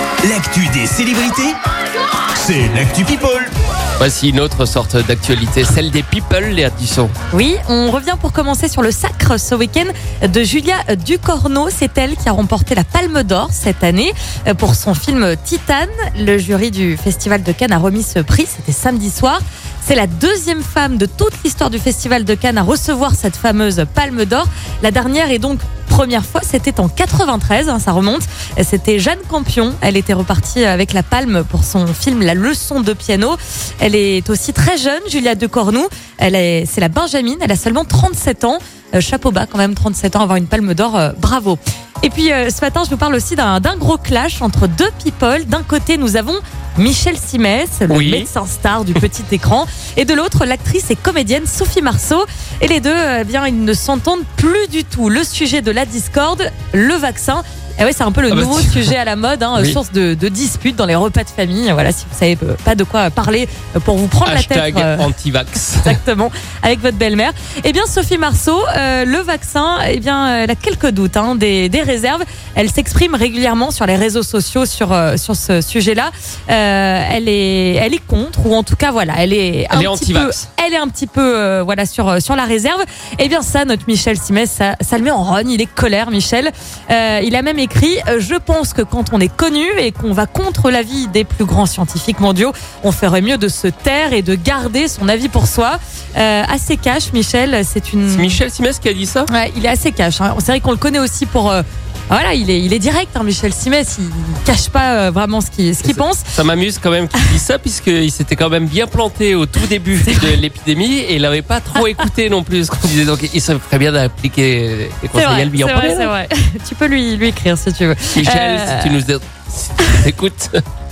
L'actu des célébrités, c'est l'actu People. Voici une autre sorte d'actualité, celle des people, les Dusson. Oui, on revient pour commencer sur le sacre ce week-end de Julia Ducorneau. C'est elle qui a remporté la Palme d'Or cette année euh, pour son film Titane. Le jury du Festival de Cannes a remis ce prix, c'était samedi soir. C'est la deuxième femme de toute l'histoire du Festival de Cannes à recevoir cette fameuse Palme d'Or. La dernière est donc première fois, c'était en 93, hein, ça remonte. C'était Jeanne Campion. Elle était repartie avec la palme pour son film La leçon de piano. Elle est aussi très jeune, Julia Decornou. Elle est, c'est la Benjamine. Elle a seulement 37 ans. Euh, chapeau bas, quand même, 37 ans, avoir une palme d'or. euh, bravo. Et puis euh, ce matin, je vous parle aussi d'un gros clash entre deux people. D'un côté, nous avons Michel Simès, le Oui. médecin star du petit écran, et de l'autre, l'actrice et comédienne Sophie Marceau. Et les deux, eh bien, ils ne s'entendent plus du tout. Le sujet de la discorde, le vaccin. Et ouais, c'est un peu le Ah bah, nouveau sujet à la mode, hein, Oui. source de, de disputes dans les repas de famille. Voilà, si vous savez euh, pas de quoi parler euh, pour vous prendre la tête. euh, anti-vax. Exactement, avec votre belle-mère. Eh bien, Sophie Marceau, euh, le vaccin, eh bien, elle a quelques doutes, hein, des, des réserves. Elle s'exprime régulièrement sur les réseaux sociaux sur euh, sur ce sujet-là. Euh, elle est elle est contre ou en tout cas voilà, elle est un Elle est petit peu elle est un petit peu euh, voilà sur euh, sur la réserve. Eh bien ça, notre Michel Simès, ça, ça le met en rogne. Il est colère, Michel. Euh, il a même écrit euh, Je pense que quand on est connu et qu'on va contre l'avis des plus grands scientifiques mondiaux, on ferait mieux de se taire et de garder son avis pour soi. Euh, assez cash, Michel. C'est une. C'est Michel Simès qui a dit ça? Ouais, il est assez cash. hein. C'est vrai qu'on le connaît aussi pour. euh, voilà, il est, il est direct, hein, Michel Simès. Il cache pas euh, vraiment ce qu'il ce qu'il pense. Ça m'amuse quand même qu'il dise ça, puisqu'il s'était quand même bien planté au tout début de l'épidémie et il n'avait pas trop écouté non plus ce qu'on disait. Donc il serait très bien d'appliquer les C'est conseils à lui en vrai, premier. c'est vrai. tu peux lui, lui écrire si tu veux. Michel, Euh, si tu nous écoutes.